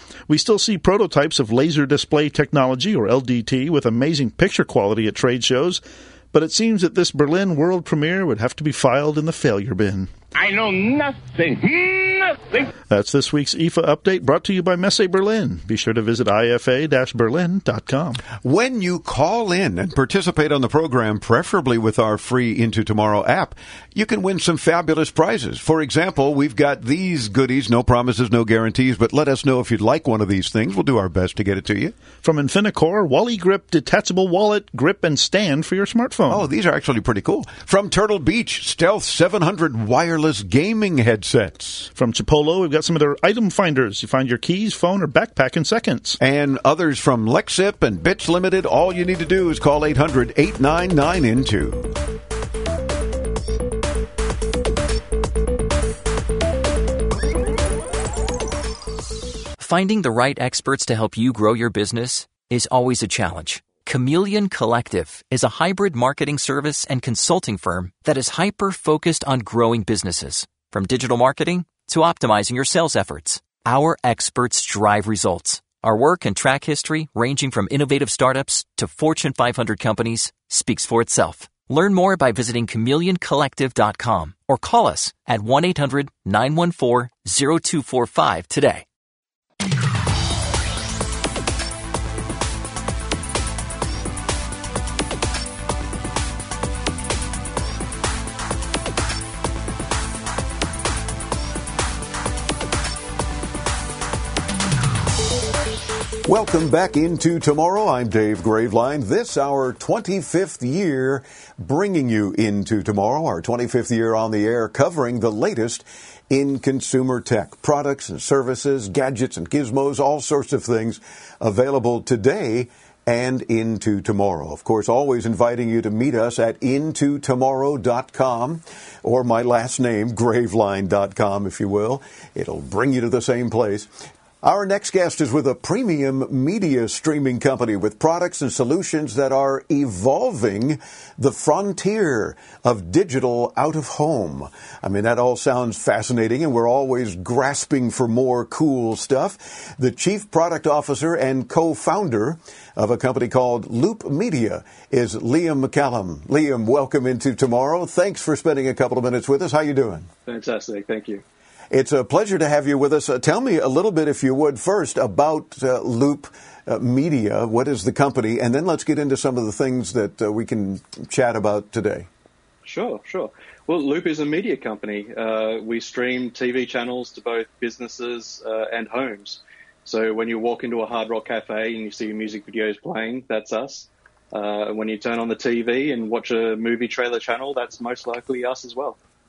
We still see prototypes of laser display technology, or LDT, with amazing picture quality at trade shows, but it seems that this Berlin world premiere would have to be filed in the failure bin. I know nothing. That's this week's IFA update brought to you by Messe Berlin. Be sure to visit ifa-berlin.com. When you call in and participate on the program, preferably with our free Into Tomorrow app, you can win some fabulous prizes. For example, we've got these goodies, no promises, no guarantees, but let us know if you'd like one of these things. We'll do our best to get it to you. From Infinicore, Wally Grip detachable wallet, grip, and stand for your smartphone. Oh, these are actually pretty cool. From Turtle Beach, Stealth 700 wireless gaming headsets. From Chipolo, we've got some of their item finders. You find your keys, phone, or backpack in seconds. And others from Lexip and Bits Limited. All you need to do is call 800 899 INTO. Finding the right experts to help you grow your business is always a challenge. Chameleon Collective is a hybrid marketing service and consulting firm that is hyper focused on growing businesses, from digital marketing to optimizing your sales efforts. Our experts drive results. Our work and track history, ranging from innovative startups to Fortune 500 companies, speaks for itself. Learn more by visiting chameleoncollective.com or call us at 1 800 914 0245 today. Welcome back into tomorrow. I'm Dave Graveline. This our 25th year bringing you into tomorrow, our 25th year on the air covering the latest in consumer tech, products and services, gadgets and gizmos, all sorts of things available today and into tomorrow. Of course, always inviting you to meet us at intotomorrow.com or my last name, graveline.com, if you will. It'll bring you to the same place. Our next guest is with a premium media streaming company with products and solutions that are evolving the frontier of digital out of home. I mean, that all sounds fascinating and we're always grasping for more cool stuff. The chief product officer and co-founder of a company called Loop Media is Liam McCallum. Liam, welcome into tomorrow. Thanks for spending a couple of minutes with us. How are you doing? Fantastic. Thank you. It's a pleasure to have you with us. Uh, tell me a little bit, if you would, first about uh, Loop uh, Media. What is the company? And then let's get into some of the things that uh, we can chat about today. Sure, sure. Well, Loop is a media company. Uh, we stream TV channels to both businesses uh, and homes. So when you walk into a Hard Rock Cafe and you see music videos playing, that's us. when you turn on the TV and watch a movie trailer channel, that's most likely us as well.